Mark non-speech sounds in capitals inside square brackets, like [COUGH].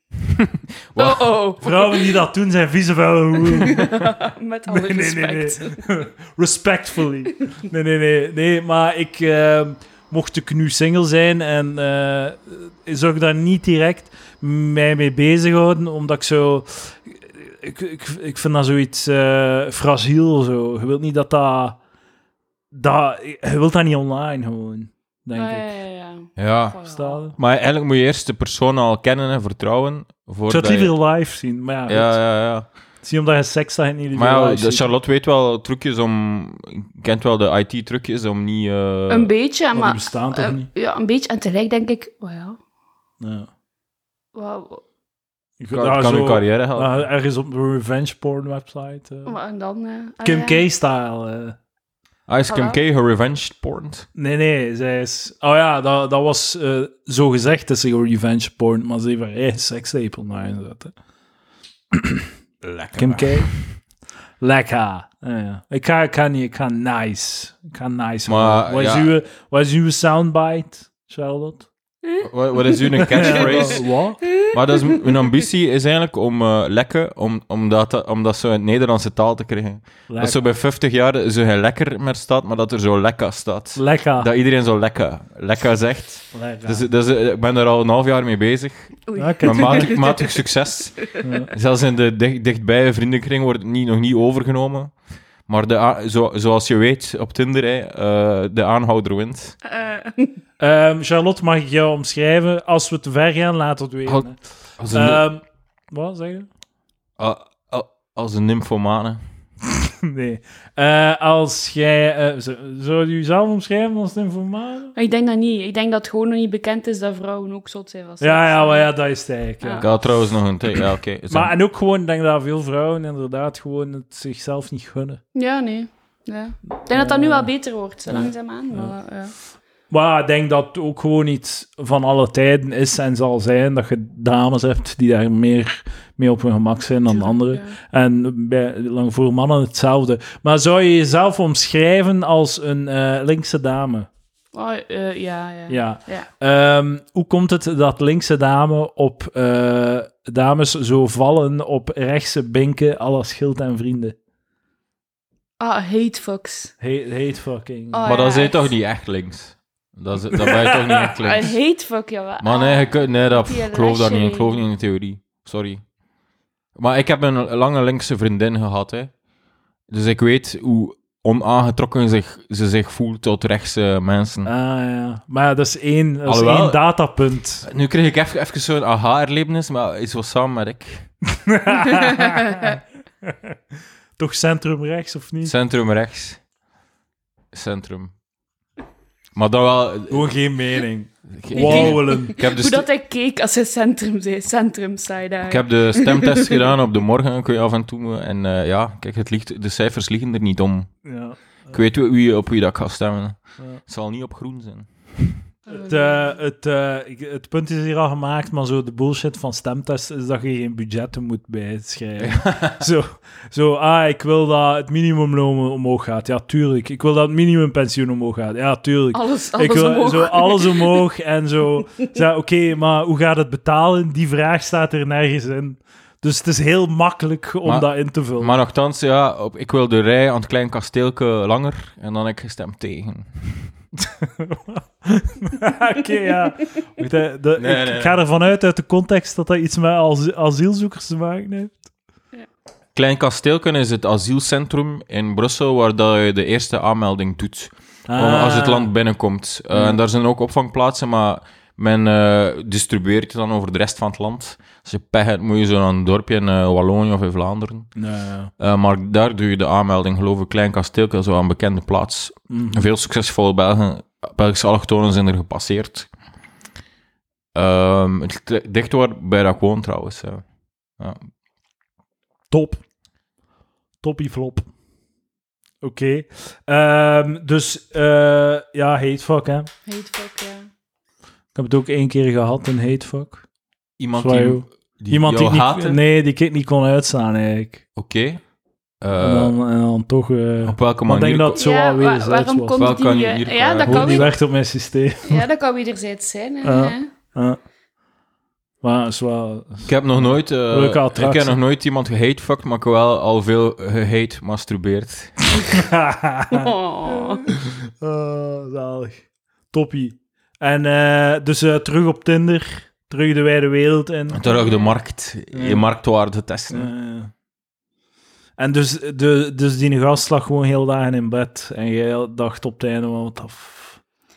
Wat? Oh, oh. vrouwen die dat doen zijn vieze vuile hoeren. [LAUGHS] Met alle respect. nee. Respectfully. Nee, nee, nee. Nee, maar ik... eh, mocht ik nu single zijn en eh zou ik daar niet direct mij mee bezighouden, omdat ik zo... Ik, ik, ik vind dat zoiets eh fragiel, zo. Je wilt niet dat dat... dat je wilt dat niet online, gewoon. Denk Ah, ik. Ah, ja, ja, ja. Ja. Voilà. Verstaan je? Maar eigenlijk moet je eerst de persoon al kennen en vertrouwen. Ik Voordat zou het liever live zien, maar ja, je- goed. Ja, ja, ja. Zie omdat je seks dat je niet liever Maar ja, live de ziet. Charlotte weet wel trucjes om... Kent wel de IT-trucjes om niet... eh, Een beetje, Maar die maar... bestaan toch eh, niet? ja, een beetje. En tegelijk denk ik, oh ja, Ja. wauw, Ik kan, daar kan zo- uw carrière helpen. daar ergens op de revenge porn website. eh. maar en dan... eh, ah, Kim ja. K-style. eh. Ice Ah, Kim Hallo? K, her revenge porn. Nee, nee, zij is... Oh ja, dat, dat was eh, zo gezegd dat ze gewoon revenge porn, maar ze heeft haar eigen sekstapel naar ingezet. hè. Lekker. Kim K. Lekker. Ja, ja. Ik ga, ik ga niet, ik ga nice. Ik ga nice. Maar, houden. wat, is ja. uw, wat is uw soundbite, Charlotte? Wat wat [LAUGHS] is uw catchphrase? Wat? maar dat is, m- mijn ambitie is eigenlijk om eh lekker, om, om, dat, te- om dat zo in het Nederlandse taal te krijgen. Dat zo bij 50 jaar zo geen lekker meer staat, maar dat er zo lekker staat. Lekker. Dat iedereen zo lekker, lekker zegt. Lekker. Dus, dus, eh, ik ben daar al een half jaar mee bezig. Oei. Ja, kijk, Maar matig, matig succes. Zelfs in de dicht, dichtbije vriendenkring wordt het niet, nog niet overgenomen. Maar de, a- zo, zoals je weet op Tinder, hè, eh, de aanhouder wint. Eh, Ehm, Charlotte, mag ik jou omschrijven? Als we te ver gaan, laat het weten. Als- hè. Als een, Ehm, wat zeg je? a- a- als een nymphomane. [LAUGHS] nee. Eh, als jij... eh, z- zou je jezelf omschrijven als een informatie? ik denk dat niet. Ik denk dat het gewoon nog niet bekend is dat vrouwen ook zot zijn van seks. Ja, ja, maar ja, dat is het eigenlijk. ja. Ik had trouwens nog een... te- Ja, oké. Zo- Maar en ook gewoon, ik denk dat veel vrouwen inderdaad gewoon het zichzelf niet gunnen. Ja, nee. Ja. Ik denk dat dat nu wel beter wordt, zo langzaamaan. Maar, ja. Maar ik denk dat het ook gewoon iets van alle tijden is en zal zijn dat je dames hebt die daar meer mee op hun gemak zijn dan anderen. ja. En bij, lang voor mannen hetzelfde. Maar zou je jezelf omschrijven als een eh, linkse dame? Oh, eh, ja, ja. Ja. Ja. Ehm, hoe komt het dat linkse dame op, eh, dames zo vallen op rechtse binken alle schild en vrienden? Ah, hate fucks. Hate, hate fucking. Oh, maar dan ja, zijn je echt. toch niet echt links? Dat, is- dan ben je toch niet echt Ah, links? hate fuck, jawel. Maar nee, je kunt- nee dat, Die ik geloof dat niet. Ik lasje. geloof niet in de theorie. Sorry. Maar ik heb een lange linkse vriendin gehad, hè. Dus ik weet hoe onaangetrokken zich, ze zich voelt tot rechtse mensen. Ah ja, maar ja, dat is één, dat is Alhoewel- één datapunt. Eh, Nu kreeg ik even, even zo'n aha-erlevenis, maar iets was samen met ik. Toch centrumrechts of niet? Centrum rechts. Centrum. Maar dan wel... Gewoon geen mening. Ik, Wauwelen. ik heb de Hoe st- dat hij keek als hij centrum zei. Centrum, zei daar. Ik heb de stemtest gedaan op de morgen, kun je af en toe. eh, En eh, ja, kijk, het ligt, de cijfers liggen er niet om. Ja. Ik weet wie- wie, op wie dat ik ga stemmen. Ja. Het zal niet op groen zijn. Het, eh, het, eh, ik- het punt is hier al gemaakt, maar zo de bullshit van stemtesten is dat je geen budgetten moet bijschrijven. [LAUGHS] zo, zo, ah, ik wil dat het minimumloon omhoog gaat. Ja, tuurlijk. Ik wil dat het minimumpensioen omhoog gaat. Ja, tuurlijk. Alles, alles ik wil omhoog. [LAUGHS] zo alles omhoog en zo. Zo, Oké, maar hoe gaat het betalen? Die vraag staat er nergens in. Dus het is heel makkelijk om Maar- dat in te vullen. Maar nogthans, ja, op, ik wil de rij aan het klein kasteelke langer. En dan heb ik gestemd tegen. [LAUGHS] Oké, ja. Wacht, hè, de- Nee, ik, nee, ik ga ervan uit uit de context dat dat iets met as- asielzoekers te maken heeft. Klein kasteelke is het asielcentrum in Brussel waar dat je de eerste aanmelding doet. Ah. Als het land binnenkomt. Eh, En daar zijn ook opvangplaatsen, maar men eh, distribueert het dan over de rest van het land. Als je pech hebt, moet je zo naar een dorpje in eh, Wallonië of in Vlaanderen. Nee. Eh, maar daar doe je de aanmelding, geloof ik, Klein Kasteelke, zo aan bekende plaats. Mhm. Veel succesvolle Belgen, Belgische allochtonen zijn er gepasseerd. Ehm, het ligt dicht waar bij dat ik woon, trouwens. ja. Ja. Top. Toppie flop. Oké. Ehm, dus eh, ja, hatefuck, hè. Ik Hate fuck, ja. heb het ook één keer gehad, een hatefuck. Iemand Zwaai- die, die Iemand die jou ik niet, haatte? Nee, die ik niet kon uitstaan, eigenlijk. Oké. en, Eh, dan, en dan toch... eh, op welke maar ik manier... denk dat het zo Ja, wel wa- weer waarom was. kon Wel die... kan je eh, hier- ja, dat Gewoon Gewoon kan niet weer, werkt op mijn systeem. ja, dat kan wederzijds zijn. Hè, Ja. hè. Ja. Maar het is wel... Ik heb nog nooit... eh, Leuke ik attractie. heb nog nooit iemand gehatefucked, maar ik heb wel al veel gehate masturbeerd. [LAUGHS] Oh. Oh, zalig. Toppie. En eh, dus eh, terug op Tinder, terug de wijde wereld in. Terug de markt, je marktwaarde testen. Eh. en dus, de, dus die gast lag gewoon heel dagen in bed. En jij dacht op het einde van wat af.